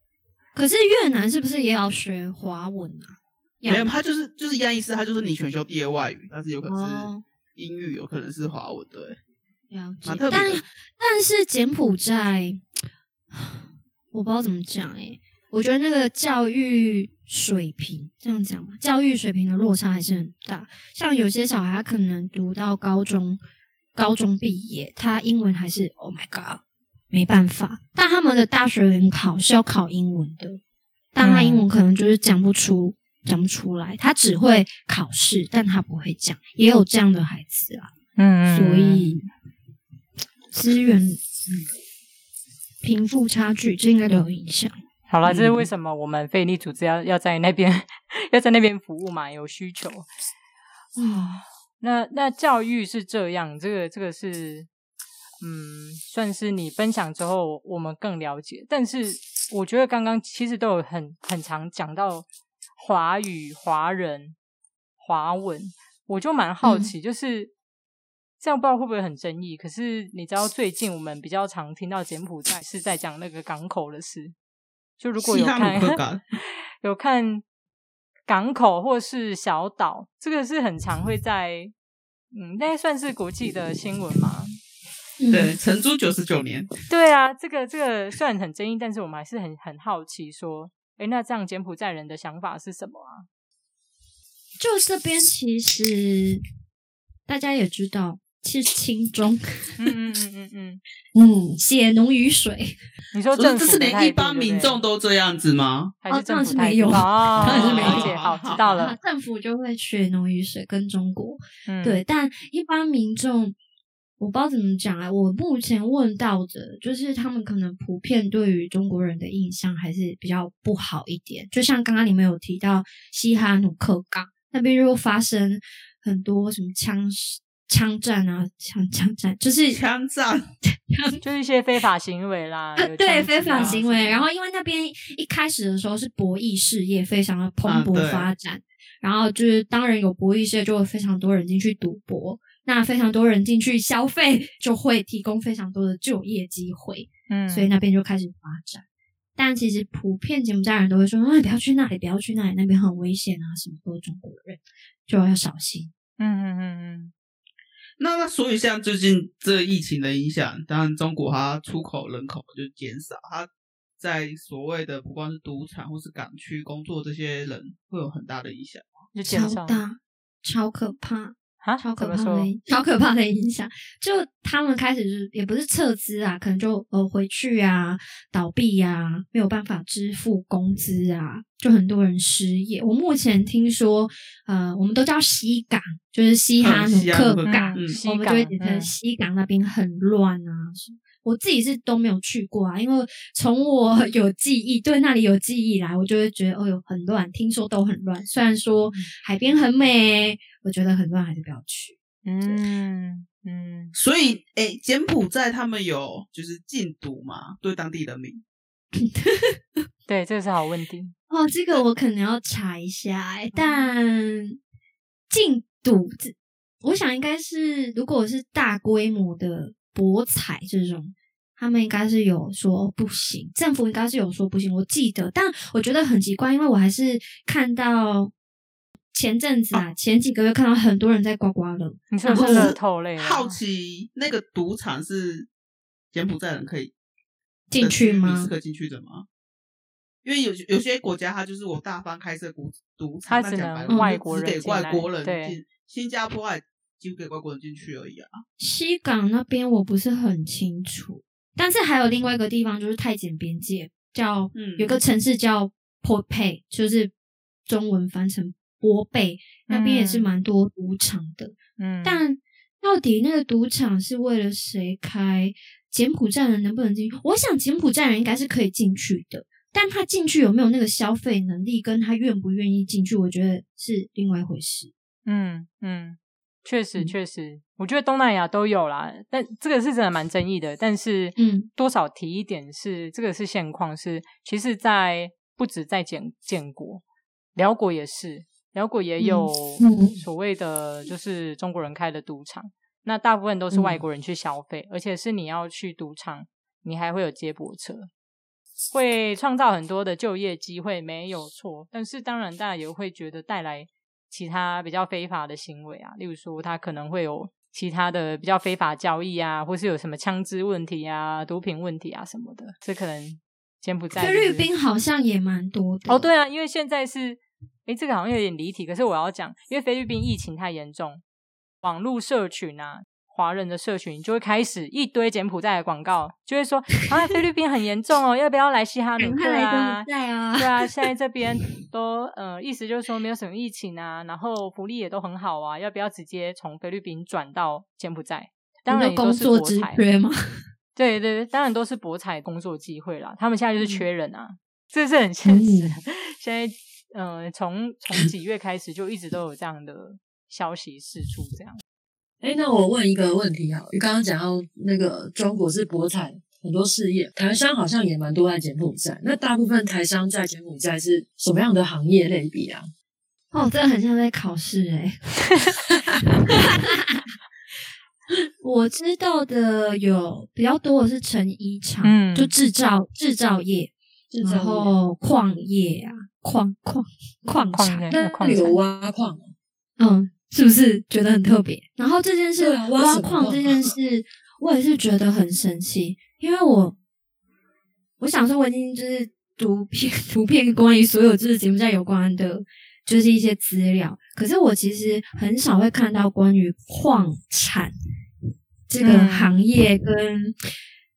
可是越南是不是也要学华文啊？没有，它就是就是一样意思，它就是你选修第二外语，但是有可能是哦英语，有可能是华文，对。了解蛮特，别但的但是柬埔寨，我不知道怎么讲诶、我觉得那个教育水平这样讲嘛，教育水平的落差还是很大。像有些小孩，他可能读到高中，高中毕业，他英文还是 Oh my God，没办法。但他们的大学联考是要考英文的，但他英文可能就是讲不出，讲不出来，他只会考试，但他不会讲，也有这样的孩子啊。嗯，所以资源、嗯、贫富差距这应该都有影响。好了，这是为嗯什么我们非利组织要要在那边 要在那边服务嘛，有需求。嗯哇，那那教育是这样，这个这个是，嗯，算是你分享之后我们更了解。但是我觉得刚刚其实都有很很常讲到华语、华人、华文，我就蛮好嗯奇，就是这样不知道会不会很争议。可是你知道最近我们比较常听到柬埔寨是在讲那个港口的事，就如果有西哈看努 克港有看港口或是小岛，这个是很常会在嗯，那算是国际的新闻嘛？嗯对，成都九十九年，对啊，这个这个虽然很争议，但是我们还是很很好奇说。诶，那这样柬埔寨人的想法是什么啊？就这边其实大家也知道是轻中，嗯嗯嗯嗯嗯，嗯，血浓于水，你说不是政府这是的连态一度对般不民对众都这样子吗？ 还哦是当政然府是态没度有哦，当然是没了解有好，知道了。啊政府就会血浓于水，跟中国嗯，对，但一般民众我不知道怎么讲啊。我目前问到的，就是他们可能普遍对于中国人的印象还是比较不好一点。就像刚刚你们有提到西哈努克港那边，又发生很多什么枪枪战啊，枪枪战，就是枪战，就是一些非法行为啦，有枪对支非法啊行为。然后因为那边一开始的时候是博弈事业非常的蓬啊勃对发展，然后就是当然有博弈事业，就会非常多人进去赌博，那非常多人进去消费， 就会提供非常多的就业机会，嗯，所以那边就开始发展。但其实普遍柬埔寨人都会说啊，不要去那里，不要去那里，那边很危险啊，什么都是中国人，就要小心。嗯嗯嗯那那所以像最近这疫情的影响，当然中国它出口人口就减少，它在所谓的不光是赌场或是港区工作这些人会有很大的影响。嗯，就减超少大，超可怕。啊，超可怎么怕说的？，超可怕的影响。就他们开始就是也不是撤资啊，可能就呃回去啊，倒闭啊，没有办法支付工资啊，就很多人失业。我目前听说，呃，我们都叫西港，就是西哈努嗯西哈克努克港，港嗯西我们就会港觉得嗯西港那边很乱啊。我自己是都没有去过啊，因为从我 有记忆，对那里有记忆以来，我就会觉得哦哟很乱，听说都很乱。虽然说嗯海边很美，我觉得很乱，还是不要去。嗯嗯，所以，哎、柬埔寨他们有就是禁毒嘛，对当地人民。对，这是好问题。哦，这个我可能要查一下、欸，但禁赌这，我想应该是如果是大规模的博彩这种，他们应该是有说不行，政府应该是有说不行。我记得，但我觉得很奇怪，因为我还是看到前阵子啊，前几个月看到很多人在刮刮乐，你是不然是后乐透类啊？好奇那个赌场是柬埔寨人可以进去吗的居民是可以进去的吗？因为有有些国家，它就是我大方开设赌赌场，它那只讲能白了外就国只人给进来外国人对进，新加坡还就给外国人进去而已啊。西港那边我不是很清楚，但是还有另外一个地方就是泰柬边界，叫、嗯有个城市叫 Port Pay，就是中文翻成波贝，那边也是嗯蛮多赌场的。嗯，但到底那个赌场是为了谁开？柬埔寨人能不能进去？我想柬埔寨人应该是可以进去的，但他进去有没有那个消费能力，跟他愿不愿意进去，我觉得是另外一回事。嗯嗯，确实嗯确实，我觉得东南亚都有啦，但这个是真的蛮争议的。但是，嗯，多少提一点是这个是现况是，其实在不止在建建国，辽国也是，辽国也有嗯嗯所谓的就是中国人开的赌场，那大部分都是嗯外国人去消费，而且是你要去赌场，你还会有接驳车。会创造很多的就业机会，没有错。但是当然，大家也会觉得带来其他比较非法的行为啊，例如说他可能会有其他的比较非法交易啊，或是有什么枪支问题啊、毒品问题啊什么的，这可能柬埔寨、菲律宾好像也蛮多的哦，对啊，因为现在是，诶，这个好像有点离题，可是我要讲，因为菲律宾疫情太严重，网络社群啊，华人的社群就会开始一堆柬埔寨的广告，就会说啊，菲律宾很严重哦，要不要来西哈努赶克快来柬啊埔？寨啊！对啊，现在这边都呃，意思就是说没有什么疫情啊，然后福利也都很好啊，要不要直接从菲律宾转到柬埔寨？当然你也说都工是作博职彩，缺吗？对对对，当然都是博彩工作机会啦。他们现在就是缺人啊，这是很现嗯实。现在呃，从从几月开始就一直都有这样的消息释出，这样。哎，那我问一个问题哈，刚刚讲到那个中国是博彩很多事业，台商好像也蛮多在柬埔寨。那大部分台商在柬埔寨是什么样的行业类比啊？ 哦，真的很像在考试哎、 我知道的有比较多的是成衣厂，嗯就制造制造业，制然造后矿业啊，矿矿矿矿产，业、业、那矿产有挖矿啊，嗯，是不是觉得很特别？然后这件事对啊 挖挖什么矿矿这件事，我也是觉得很神奇，因为我我想说，我已经就是读片 图片关于所有就是柬埔寨有关的，就是一些资料，可是我其实很少会看到关于矿产这个嗯行业跟。